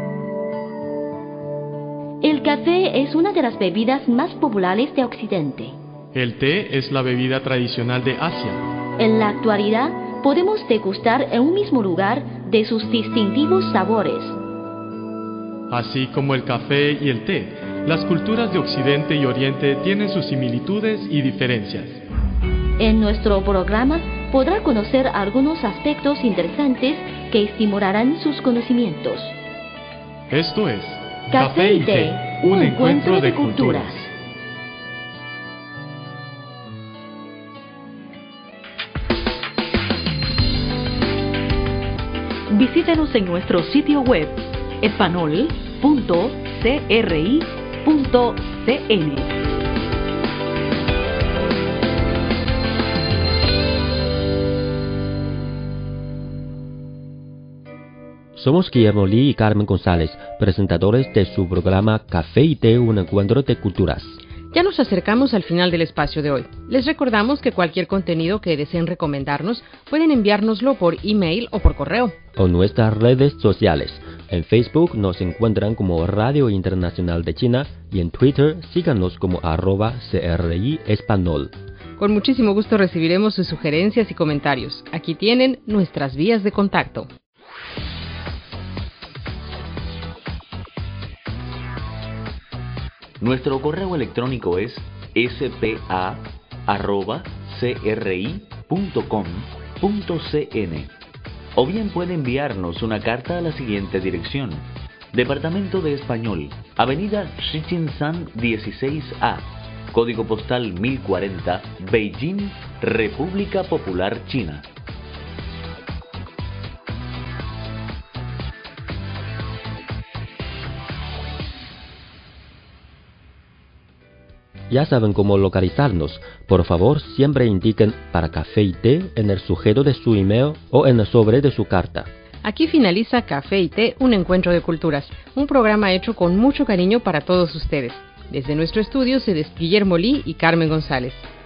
El café es una de las bebidas más populares de Occidente. El té es la bebida tradicional de Asia. En la actualidad, podemos degustar en un mismo lugar de sus distintivos sabores. Así como el café y el té, las culturas de Occidente y Oriente tienen sus similitudes y diferencias. En nuestro programa podrá conocer algunos aspectos interesantes que estimularán sus conocimientos. Esto es Café y Té, un encuentro de culturas. En nuestro sitio web espanol.cri.cn. Somos Guillermo Lee y Carmen González, presentadores de su programa Café y Té, un encuentro de culturas. Ya nos acercamos al final del espacio de hoy. Les recordamos que cualquier contenido que deseen recomendarnos pueden enviárnoslo por email o por correo. O nuestras redes sociales. En Facebook nos encuentran como Radio Internacional de China y en Twitter síganos como arroba CRI Español. Con muchísimo gusto recibiremos sus sugerencias y comentarios. Aquí tienen nuestras vías de contacto. Nuestro correo electrónico es spa.cri.com.cn o bien puede enviarnos una carta a la siguiente dirección. Departamento de Español, Avenida Shichinsan 16A, Código Postal 1040, Beijing, República Popular China. Ya saben cómo localizarnos. Por favor, siempre indiquen para café y té en el sujeto de su email o en el sobre de su carta. Aquí finaliza Café y Té, un encuentro de culturas, un programa hecho con mucho cariño para todos ustedes. Desde nuestro estudio se despide Guillermo Lee y Carmen González.